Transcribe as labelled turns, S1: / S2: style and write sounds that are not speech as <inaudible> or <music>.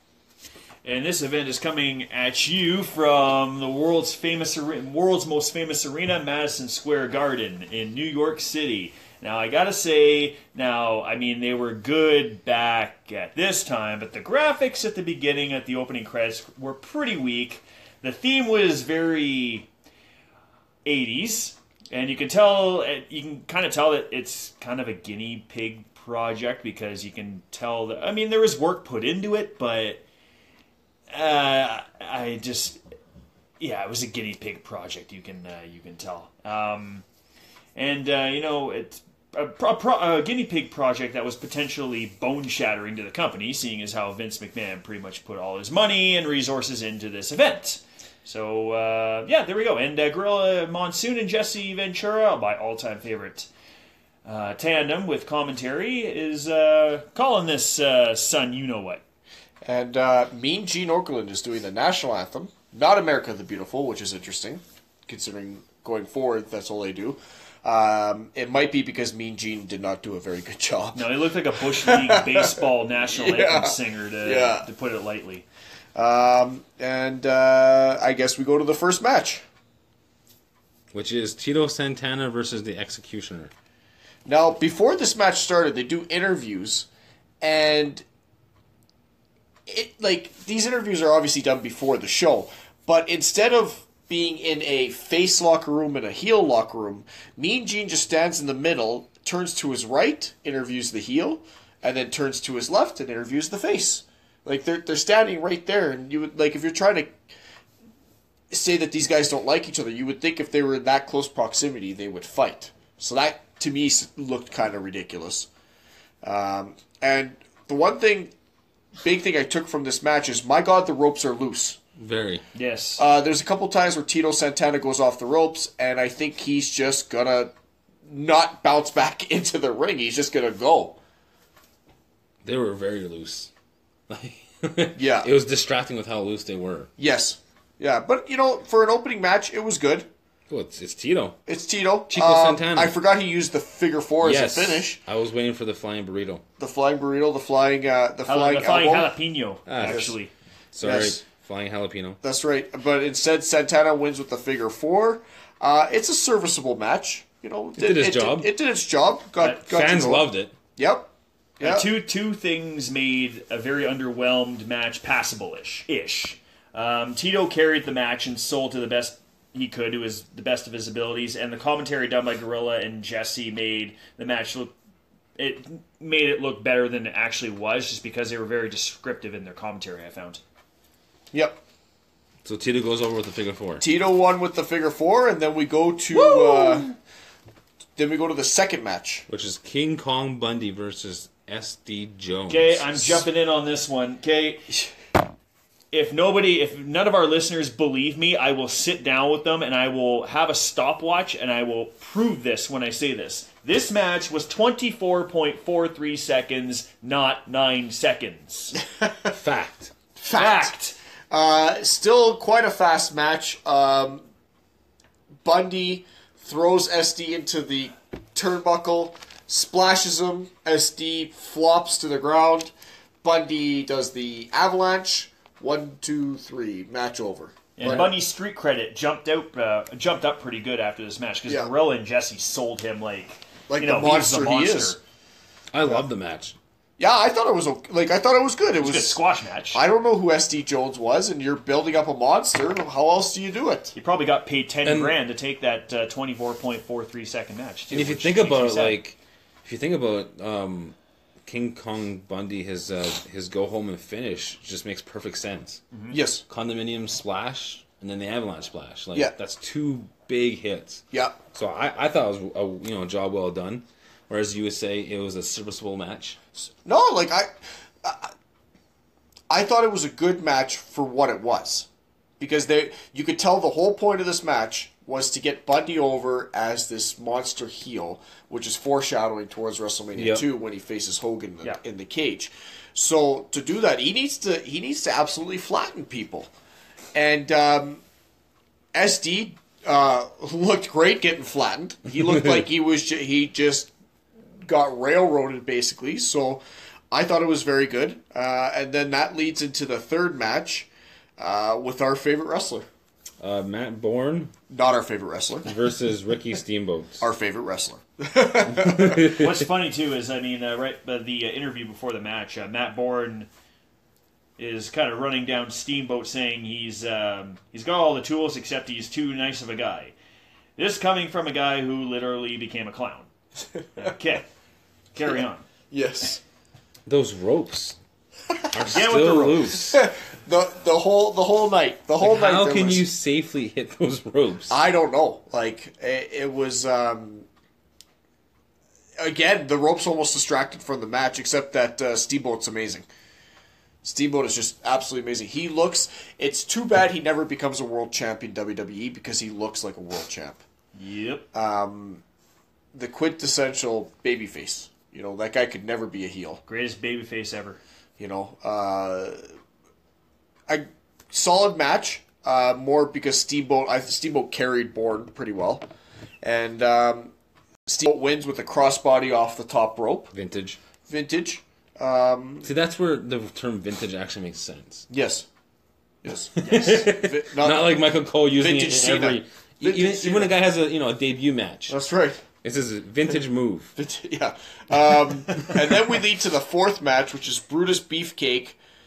S1: And this event is coming at you from the world's famous, are- world's most famous arena, Madison Square Garden in New York City. Now I gotta say, now I mean they were good back at this time, but the graphics at the beginning, at the opening credits, were pretty weak. The theme was very 80s, and you can tell, you can kind of tell that it's kind of a guinea pig project because you can tell that I mean there was work put into it, but uh, I just, yeah, it was a guinea pig project. You can uh, you can tell. Um, and uh, you know, it's a, pro- pro- a guinea pig project that was potentially bone shattering to the company, seeing as how Vince McMahon pretty much put all his money and resources into this event. So uh, yeah, there we go. And uh, Gorilla Monsoon and Jesse Ventura, my all-time favorite uh, tandem with commentary, is uh, calling this uh, son. You know what?
S2: And uh, Mean Gene Okerlund is doing the national anthem, not America the Beautiful, which is interesting, considering going forward that's all they do. Um, it might be because Mean Gene did not do a very good job.
S1: No, he looked like a bush
S2: <laughs>
S1: league baseball national anthem
S2: Yeah.
S1: singer, to,
S2: Yeah.
S1: to put it lightly.
S2: Um, and uh, I guess we go to the first match.
S3: which is Tito Santana versus the Executioner.
S2: Now, before this match started, they do interviews, and it like these interviews are obviously done before the show, but instead of being in a face locker room and a heel locker room, Mean Gene just stands in the middle, turns to his right, interviews the heel, and then turns to his left and interviews the face. Like they're they're standing right there, and you would like if you're trying to say that these guys don't like each other, you would think if they were in that close proximity, they would fight. So that to me s- looked kind of ridiculous. Um, and the one thing, big thing I took from this match is my God, the ropes are loose.
S3: Very.
S1: Yes.
S2: Uh, there's a couple times where Tito Santana goes off the ropes, and I think he's just gonna not bounce <laughs> back into the ring. He's just gonna go.
S3: They were very loose. <laughs> Like,
S2: Yeah.
S3: It was distracting with how loose they were.
S2: Yes. Yeah, but you know, for an opening match, it was good.
S3: Oh, it's, it's Tito.
S2: It's Tito. Um,
S3: Chico Santana.
S2: I forgot he used the figure four as a finish.
S3: I was waiting for the flying burrito.
S2: the flying burrito, the flying, uh, the
S1: I like
S2: flying
S1: the flying
S2: elbow.
S1: jalapeno,
S2: Ah,
S1: actually.
S3: Sorry,
S2: Yes.
S3: flying jalapeno.
S2: That's right. But instead, Santana wins with the figure four. Uh, it's a serviceable match. You know, it
S3: did its
S2: it
S3: job.
S2: It, did its job. Got, got
S3: Fans
S2: you going.
S3: loved it.
S2: Yep. Yeah.
S1: Two two things made a very underwhelmed match passable-ish. Ish. Um, Tito carried the match and sold to the best he could, to his the best of his abilities, and the commentary done by Gorilla and Jesse made the match look. It made it look better than it actually was, just because they were very descriptive in their commentary. I found.
S2: Yep.
S3: So Tito goes over with the figure four.
S2: Tito won with the figure four, and then we go to. Uh, then we go to the second match.
S3: which is King Kong Bundy versus SD Jones.
S1: Okay, I'm jumping in on this one. Okay. If nobody, if none of our listeners believe me, I will sit down with them and I will have a stopwatch and I will prove this when I say this. This match was 24.43 seconds, not
S2: <laughs>
S1: 9 seconds.
S3: fact.
S1: Fact.
S2: Uh, still quite a fast match. Um, Bundy throws SD into the turnbuckle, splashes him. SD flops to the ground. Bundy does the avalanche. One, two, three. Match over.
S1: And Bunny's street credit jumped out, uh, jumped up pretty good after this match because
S2: Yeah.
S1: Gorilla and Jesse sold him like,
S2: Like
S1: you
S2: the
S1: know, he's
S2: monster he is.
S3: I love the match.
S2: Yeah, I thought it was okay. like I thought it was good. It
S1: Good
S2: was.
S1: squash match.
S2: I don't know who SD Jones was, and you're building up a monster. How else do you do it?
S1: He probably got paid ten
S3: And-
S1: grand to take that uh, twenty four point four three second match. Too,
S3: And if you
S1: which
S3: think
S1: makes me
S3: about it,
S1: sad.
S3: like if you think about um, King Kong Bundy, his uh, his go home and finish just makes perfect sense.
S1: Mm-hmm.
S2: Yes.
S3: Condominium Splash and then the Avalanche Splash. Like
S2: Yeah.
S3: that's two big hits.
S2: Yeah.
S3: So I, I thought it was a you know job well done. Whereas you would say it was a serviceable match.
S2: No, like I, I, I thought it was a good match for what it was, because they you could tell the whole point of this match was to get Bundy over as this monster heel, which is foreshadowing towards WrestleMania
S3: Yep.
S2: two when he faces Hogan in the,
S1: Yeah.
S2: in the cage. So to do that, he needs to he needs to absolutely flatten people, and um, SD uh, <laughs> looked great getting flattened. He looked like he was ju- he just got railroaded basically. So I thought it was very good. Uh, and then that leads into the third match uh, with our favorite wrestler,
S3: Uh, Matt Bourne
S2: not our favorite wrestler, <laughs>
S3: versus Ricky Steamboat.
S2: our favorite wrestler.
S3: <laughs>
S1: What's funny too is, I mean, uh, right uh, the uh, interview before the match, uh, Matt Bourne is kind of running down Steamboat, saying he's um, he's got all the tools except he's too nice of a guy. This coming from a guy who literally became a clown. Okay, carry on.
S2: Yes. <laughs>
S3: Those ropes are still
S1: with the ropes.
S3: loose.
S2: The the whole the whole night the whole night.
S3: How
S2: there
S3: can
S2: was-
S3: you safely hit those ropes?
S2: I don't know. Like it, it was. Um, again, the ropes almost distracted from the match, except that uh, Steamboat's amazing. Steamboat is just absolutely amazing. He looks. It's too bad he never becomes a world champion WWE E because he looks like a world champ,
S1: Yep.
S2: the quintessential babyface. You know that guy could never be a heel.
S1: Greatest babyface ever.
S2: You know, uh, a solid match. Uh, more because Steamboat, I, Steamboat carried Bourne pretty well, and um, Steamboat wins with a crossbody off the top rope.
S3: vintage.
S2: Vintage.
S3: See, that's where the term vintage actually makes sense.
S2: Yes. Yes. yes. Vi- not-
S3: Not like Michael Cole using
S2: Vintage
S3: it in
S2: Cena.
S3: every.
S2: Vintage
S3: Even, even when
S2: Cena.
S3: a guy has a you know a debut match,
S2: That's right.
S3: this is a vintage move.
S2: Vin- yeah. Um, and then we lead to the fourth match, which is Brutus Beefcake